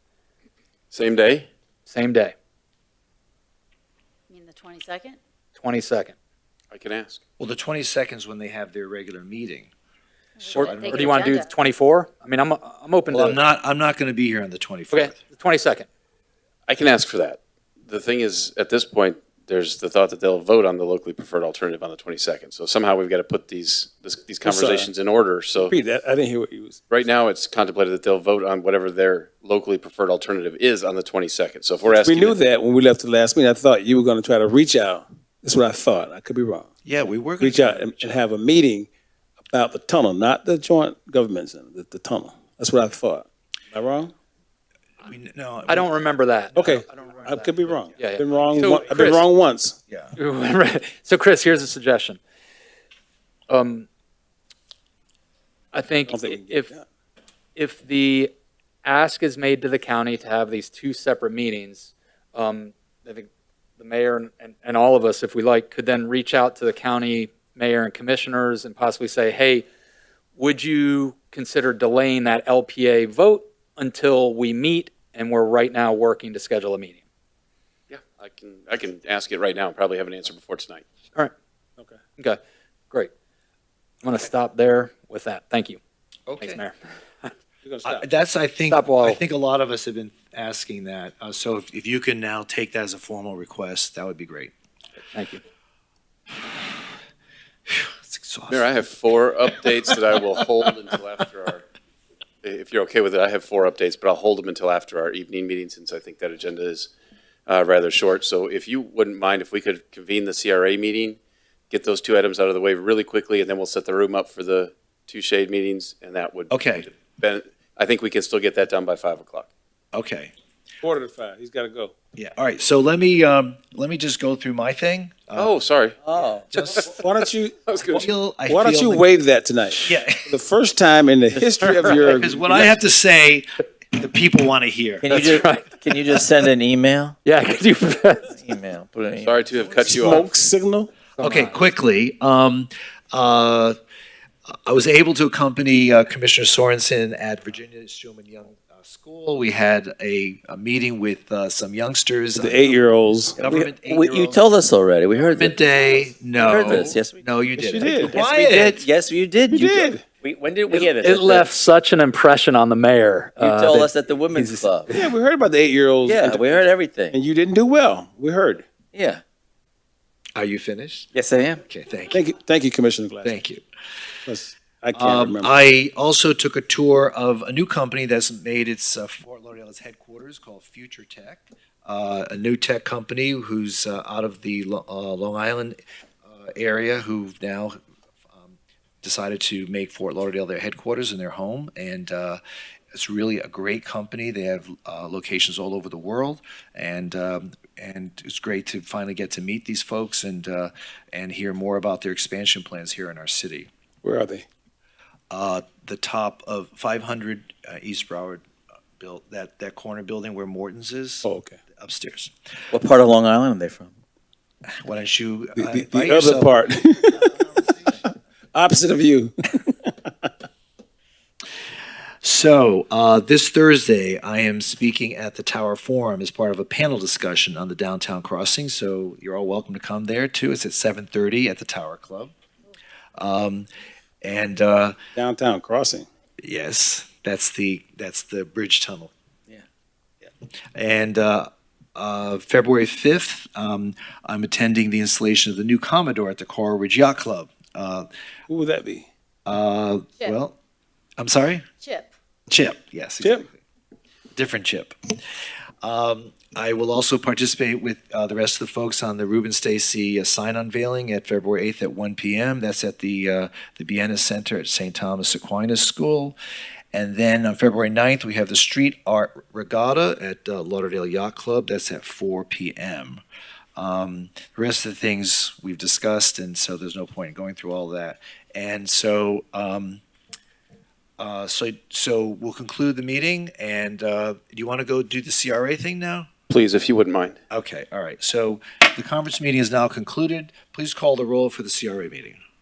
Same day? Same day, You mean the 22nd? 22nd. I can ask. Well, the 22nd is when they have their regular meeting. Or So or I'm, Take do you want to do the agenda. 24? I mean, I'm, I'm open well, I'm to, not, I'm not going to be here on the 24th. okay, the 22nd. I can ask for that. The thing is, at this point, there's the thought that they'll vote on the locally preferred alternative on the 22nd. So somehow we've got to put these, this- these That's, uh, conversations in order. So Repeat that. I didn't hear what you was. right now, it's contemplated that they'll vote on whatever their locally preferred alternative is on the 22nd. So if we're asking. We knew if- that when we left the last meeting. I thought you were going to try to reach out. That's what I thought. I could be wrong. Yeah, we were going Reach out and, and have a meeting about the tunnel, not the joint government center, the, the tunnel. That's what I thought. Am I wrong? No. I don't remember that. Okay, I don't remember I could be wrong. Yeah, yeah. I've been wrong. So, one- I've been Chris- wrong once. Yeah. Right. So Chris, here's a suggestion. Um, I I think don't think we can get if, that. if the ask is made to the county to have these two separate meetings, um, I think the mayor and- and, and all of us, if we like, could then reach out to the county mayor and commissioners and possibly say, hey, would you consider delaying that LPA vote until we meet and we're right now working to schedule a meeting? Yeah, I can, I can ask it right now. and Probably have an answer before tonight. Okay, great. I'm going to stop there with that. Thank you. Thanks, Mayor. You're gonna stop. I- That's, I think, Stop wall. I think a lot of us have been asking that. Uh, So if if you can now take that as a formal request, that would be great. Thank you. It's exhausting. Mayor, I have four updates that I will hold until after our, if you're okay with it, I have four updates, but I'll hold them until after our evening meeting since I think that agenda is uh, rather short. So if you wouldn't mind, if we could convene the CRA meeting, get those two items out of the way really quickly, and then we'll set the room up for the two shade meetings, and that would. Okay. Ben, I think we can still get that done by five o'clock. Okay. Quarter to five. He's got to go. Yeah, all right, so let me, um, let me just go through my thing. Uh, Oh, sorry. Oh, Just- why don't you? I was gonna- Why don't you waive that tonight? Yeah. The first time in the history of your. Because what I have to say, the people want to hear. Can you just, can you just send an email? Yeah, could you, Email. Put an email. Sorry to have cut you off. Smoke signal? Okay, quickly. Um, uh, I was able to accompany uh, Commissioner Sorensen at Virginia Schumann Young uh, School. We had a, a meeting with uh, some youngsters. uh, The eight-year-olds. Government We- You eight-year-olds. told us already. We heard Government that. Day, no. heard this, yes, we No, you Yes, you didn't. did. Yes, we did. Yes, you did. You did. We, when did we get it? it left such an impression on the mayor. You uh, told that- us at the women's club. Yeah, we heard about the eight-year-olds. Yeah, and- we heard everything. And you didn't do well. We heard. Yeah. Are you finished? Yes, I am. Okay, thank you, Thank you, thank you, Commissioner Glass. thank you. I can't Um, remember. I also took a tour of a new company that's made its uh, Fort Lauderdale's headquarters called Future Tech, uh, a new tech company who's uh, out of the Lo- uh, Long Island uh, area who've now um, decided to make Fort Lauderdale their headquarters and their home. And uh, it's really a great company. They have uh, locations all over the world, and um, and it's great to finally get to meet these folks and uh, and hear more about their expansion plans here in our city Where are they? uh, the top of 500 uh, East Broward uh, built that that corner building where Morton's is Oh, okay. upstairs. What part of Long Island are they from? Why don't you uh, The, the- the invite other yourself- part. Opposite of you. So uh, this Thursday, I am speaking at the Tower Forum as part of a panel discussion on the downtown crossing. So you're all welcome to come there too. It's at 7:30 at the Tower Club. Um, and uh, Downtown crossing. yes, that's the that's the bridge tunnel. Yeah. And uh, uh, February 5th, um, I'm attending the installation of the new Commodore at the Coral Ridge Yacht Club. Uh, Who would that be? uh, Chip. Well, I'm sorry? Chip. Chip, yes. Chip. exactly. Different chip. Um, I will also participate with uh, the rest of the folks on the Ruben Stacy uh, sign unveiling at February 8th at 1 p.m. That's at the, uh, the Vienna Center at St. Thomas Aquinas School. And then on February 9th, we have the Street Art Regatta at uh, Lauderdale Yacht Club. That's at 4 p.m. Um, the rest of the things we've discussed, and so there's no point in going through all that. And so, um, uh, so, so we'll conclude the meeting, and uh, do you want to go do the CRA thing now? Please, if you wouldn't mind. Okay, all right. So the conference meeting is now concluded. Please call the roll for the CRA meeting.